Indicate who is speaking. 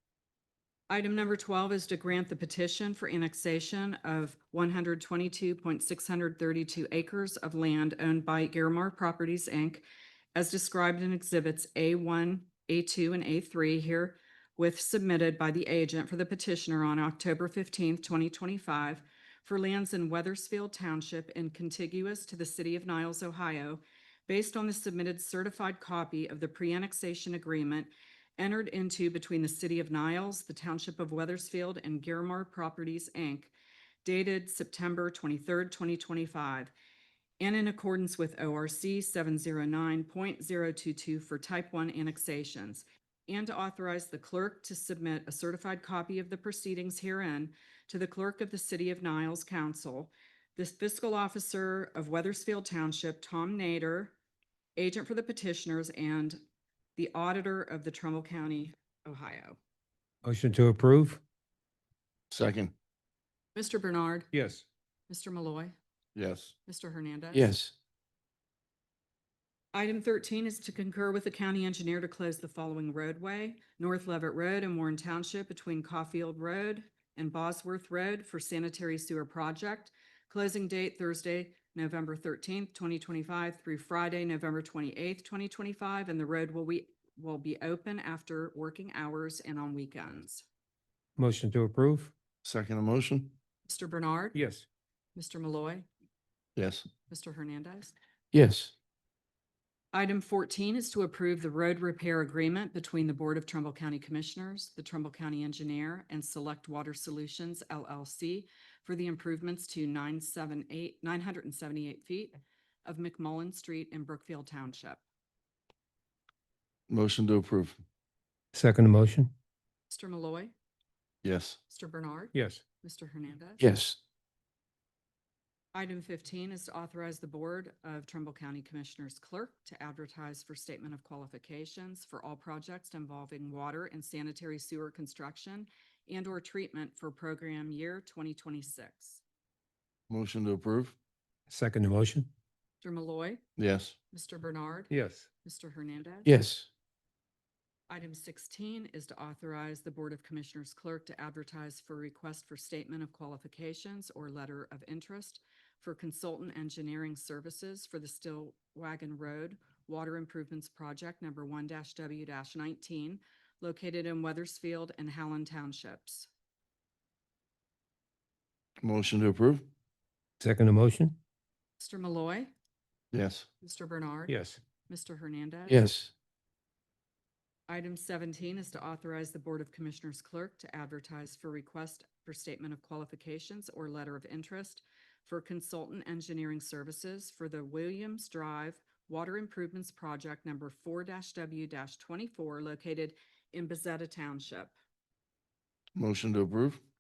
Speaker 1: Item number 12 is to grant the petition for annexation of 122.632 acres of land owned by Airmark Properties, Inc., as described in Exhibits A1, A2, and A3 here with submitted by the agent for the petitioner on October 15th, 2025, for lands in Weathersfield Township and contiguous to the city of Niles, Ohio, based on the submitted certified copy of the pre-annexation agreement entered into between the City of Niles, the Township of Weathersfield, and Guermar Properties, Inc., dated September 23rd, 2025, and in accordance with ORC 709.022 for Type 1 annexations, and to authorize the clerk to submit a certified copy of the proceedings herein to the clerk of the City of Niles Council, the fiscal officer of Weathersfield Township, Tom Nader, agent for the petitioners, and the auditor of the Trumbull County, Ohio.
Speaker 2: Motion to approve?
Speaker 3: Second.
Speaker 1: Mr. Bernard,
Speaker 2: Yes.
Speaker 1: Mr. Malloy,
Speaker 3: Yes.
Speaker 1: Mr. Hernandez.
Speaker 4: yes.
Speaker 1: Item thirteen is to concur with the county engineer to close the following roadway, North Levitt Road and Warren Township between Caulfield Road and Bosworth Road for sanitary sewer project. Closing date Thursday, November thirteenth, twenty twenty-five through Friday, November twenty-eighth, twenty twenty-five, and the road will be, will be open after working hours and on weekends.
Speaker 2: Motion to approve?
Speaker 3: Second motion.
Speaker 1: Mr. Bernard.
Speaker 2: Yes.
Speaker 1: Mr. Malloy,
Speaker 3: Yes.
Speaker 1: Mr. Hernandez.
Speaker 4: Yes,
Speaker 1: Item fourteen is to approve the road repair agreement between the Board of Trumbull County Commissioners, the Trumbull County Engineer, and Select Water Solutions LLC for the improvements to 978 978 feet of McMullen Street in Brookfield Township.
Speaker 3: Motion to approve.
Speaker 2: Second motion?
Speaker 1: Mr. Malloy,
Speaker 3: Yes.
Speaker 1: Mr. Bernard.
Speaker 2: Yes.
Speaker 1: Mr. Hernandez.
Speaker 4: yes.
Speaker 1: Item fifteen is to authorize the Board of Trumbull County Commissioners Clerk to advertise for statement of qualifications for all projects involving water and sanitary sewer construction and/or treatment for program year twenty twenty-six.
Speaker 3: Motion to approve.
Speaker 2: Second motion?
Speaker 1: Mr. Malloy,
Speaker 3: Yes.
Speaker 1: Mr. Bernard.
Speaker 2: Yes.
Speaker 1: Mr. Hernandez.
Speaker 4: Yes,
Speaker 1: Item sixteen is to authorize the Board of Commissioners clerk to advertise for request for statement of qualifications or letter of interest for consultant engineering services for the Still Wagon Road Water Improvements Project number one W nineteen located in Weathersfield and Howland Townships.
Speaker 3: Motion to approve.
Speaker 2: Second motion?
Speaker 1: Mr. Malloy,
Speaker 3: Yes.
Speaker 1: Mr. Bernard.
Speaker 2: Yes.
Speaker 1: Mr. Hernandez.
Speaker 4: yes.
Speaker 1: Item seventeen is to authorize the Board of Commissioners clerk to advertise for request for statement of qualifications or letter of interest for consultant engineering services for the Williams Drive Water Improvements Project number four W twenty-four located in Bezetta Township.
Speaker 3: Motion to approve.